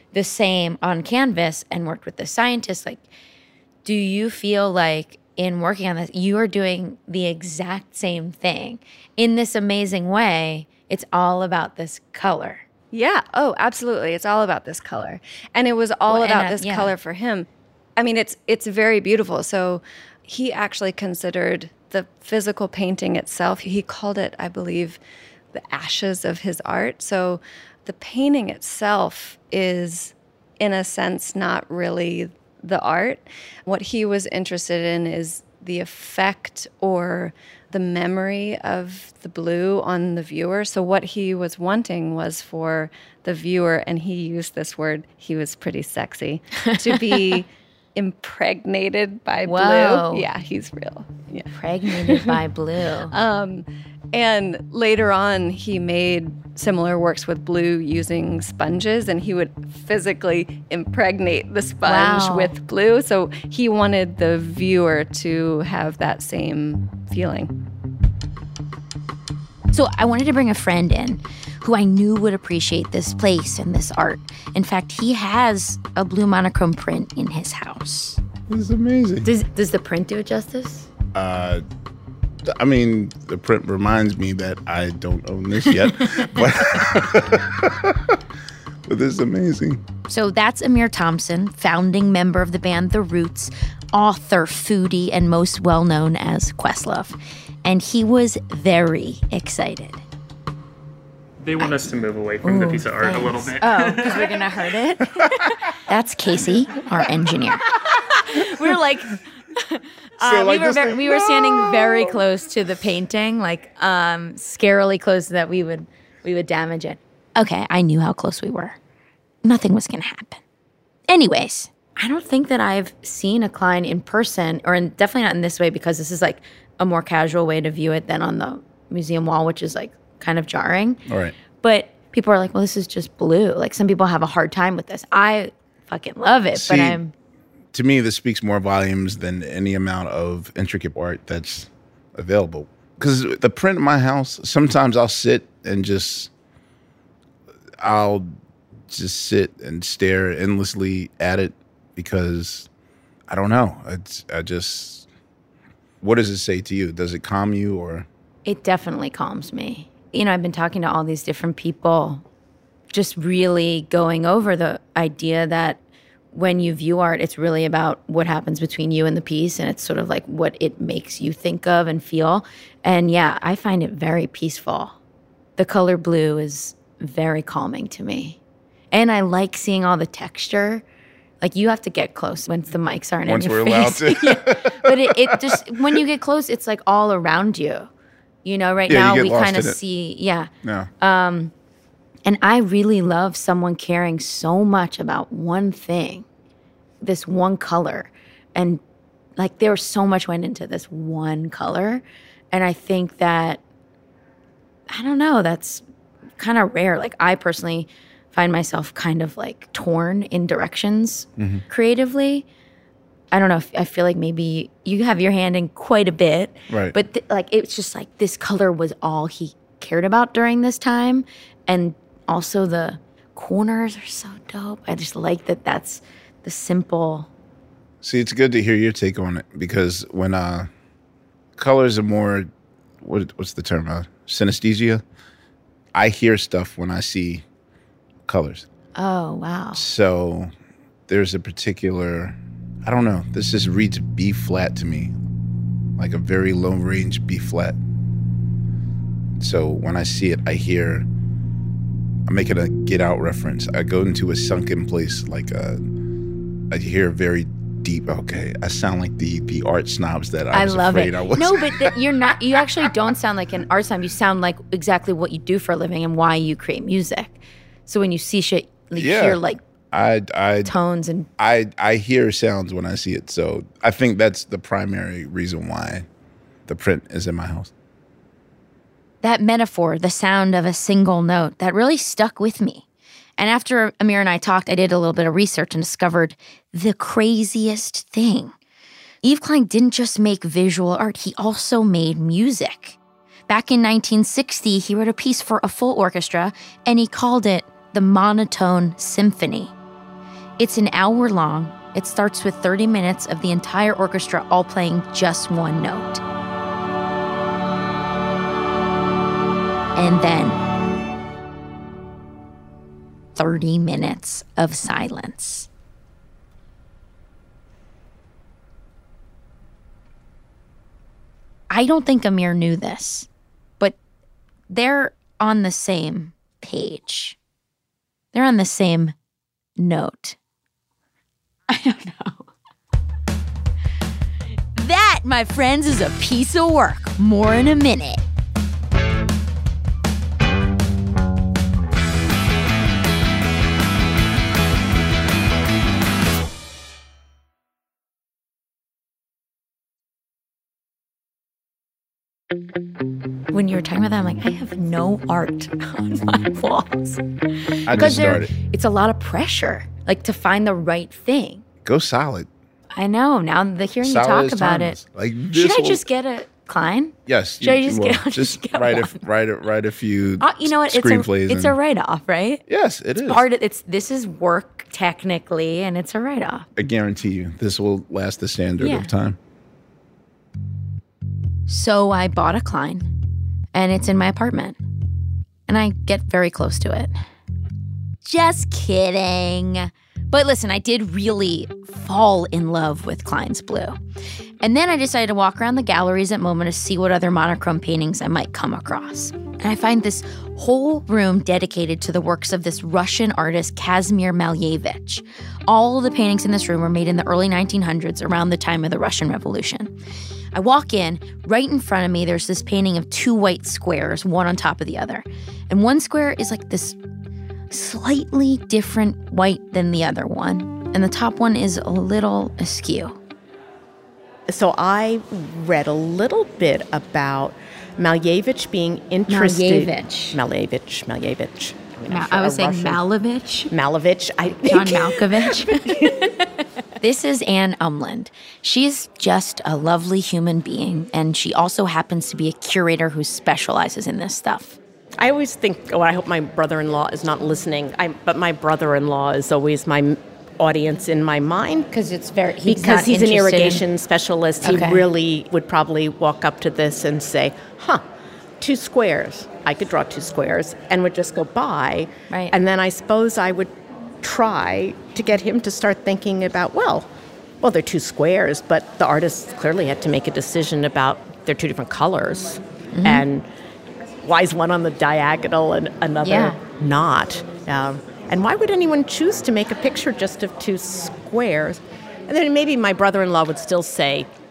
the same on canvas and worked with the scientists. Like, do you feel like in working on this, you are doing the exact same thing in this amazing way? It's all about this color. Yeah. Oh, absolutely. It's all about this color. And it was all Well, about this yeah. color for him. I mean, it's it's very beautiful. So he actually considered the physical painting itself. He called it, I believe, the ashes of his art. So the painting itself is in a sense not really the art. What he was interested in is the effect or the memory of the blue on the viewer. So, what he was wanting was for the viewer, and he used this word, he was pretty sexy, to be impregnated by Whoa. blue. Yeah, he's real. Yeah. Pregnated by blue. Um, and later on, he made similar works with blue using sponges, and he would physically impregnate the sponge Wow. with blue. So he wanted the viewer to have that same feeling. So I wanted to bring a friend in who I knew would appreciate this place and this art. In fact, he has a blue monochrome print in his house. This is amazing. Does does the print do it justice? Uh, I mean, the print reminds me that I don't own this yet, but but this is amazing. So that's Ahmir Thompson, founding member of the band The Roots, author, foodie, and most well known as Questlove. And he was very excited. They want us to move away from the piece of art a little bit. Oh, because we're gonna hurt it. That's Casey, our engineer. we were like, uh, like we were very, thing- we were standing very close to the painting, like um, scarily close that we would we would damage it. Okay, I knew how close we were. Nothing was gonna happen. Anyways, I don't think that I've seen a Klein in person, or in, definitely not in this way, because this is like a more casual way to view it than on the museum wall, which is like kind of jarring. All right. But people are like, well, this is just blue. Like some people have a hard time with this. I fucking love it, See, but I'm to me, this speaks more volumes than any amount of intricate art that's available. Because the print in my house, sometimes I'll sit and just, I'll just sit and stare endlessly at it because I don't know. It's, I just, what does it say to you? Does it calm you or? It definitely calms me. You know, I've been talking to all these different people, just really going over the idea that when you view art, it's really about what happens between you and the piece, and it's sort of like what it makes you think of and feel. And yeah, I find it very peaceful. The color blue is very calming to me. And I like seeing all the texture. Like you have to get close once the mics aren't Once in your we're allowed face. to. Yeah. But it, it just when you get close, it's like all around you. You know, right Yeah, now we kind of see, yeah. No. Um, And I really love someone caring so much about one thing, this one color. And like there was so much went into this one color. And I think that, I don't know, that's kind of rare. Like I personally find myself kind of like torn in directions mm-hmm. creatively. I don't know. If, I feel like maybe you have your hand in quite a bit, Right. But th- like it's just like this color was all he cared about during this time, and also the corners are so dope. I just like that. That's the simple. See, it's good to hear your take on it because when uh, colors are more, what, what's the term? Uh, synesthesia. I hear stuff when I see colors. Oh wow! So there's a particular, I don't know. This just reads B flat to me, like a very low range B flat. So when I see it, I hear. I'm making a Get Out reference. I go into a sunken place, like a. I hear very deep. Okay, I sound like the the art snobs that I, I was love afraid it. I. No, but th- you're not. You actually don't sound like an art snob. You sound like exactly what you do for a living and why you create music. So when you see shit, you Yeah. hear like I I tones and I I hear sounds when I see it. So I think that's the primary reason why the print is in my house. That metaphor, the sound of a single note, that really stuck with me. And after Ahmir and I talked, I did a little bit of research and discovered the craziest thing. Yves Klein didn't just make visual art, he also made music. Back in 1960, he wrote a piece for a full orchestra and he called it the Monotone Symphony. It's an hour long. It starts with 30 minutes of the entire orchestra all playing just one note. And then 30 minutes of silence. I don't think Ahmir knew this, but they're on the same page. They're on the same note. I don't know. That, my friends, is a piece of work. More in a minute. When you were talking about that, I'm like, I have no art on my walls. I just started. it's a lot of pressure, like to find the right thing. Go solid. I know. Now the hearing you talk about timeless. it, Like should I will- just get a Klein? Yes. Should I just get- just just get write a one? write a write a few Uh, you know what? It's a screenplays. it's a write off, right? yes, it is. Part of, it's this is work technically, and it's a write off. I guarantee you, this will last the standard Yeah. of time. So I bought a Klein, and it's in my apartment, and I get very close to it. Just kidding. But listen, I did really fall in love with Klein's Blue. And then I decided to walk around the galleries at MoMA to see what other monochrome paintings I might come across. And I find this whole room dedicated to the works of this Russian artist, Kazimir Malevich. All the paintings in this room were made in the early 1900s, around the time of the Russian Revolution. I walk in, right in front of me, there's this painting of two white squares, one on top of the other. And one square is like this slightly different white than the other one, and the top one is a little askew. So I read a little bit about Malyevich being interested. Malyevich. Malyevich. Malyevich. mean, Ma- feel I was saying Russian- Malevich, Malevich. I John think. Malkovich. This is Anne Umland. She's just a lovely human being, and she also happens to be a curator who specializes in this stuff. I always think, oh, I hope my brother in law is not listening, I, but my brother in law is always my m- audience in my mind. Because it's very he's because he's an interested in- irrigation specialist, he really would probably walk up to this and say, huh, two squares. I could draw two squares and would just go by. Right. And then I suppose I would try to get him to start thinking about, well, well, they're two squares, but the artist clearly had to make a decision about they're two different colors. Mm-hmm. And why is one on the diagonal and another Yeah. not? Um, and why would anyone choose to make a picture just of two squares? And then maybe my brother in law would still say,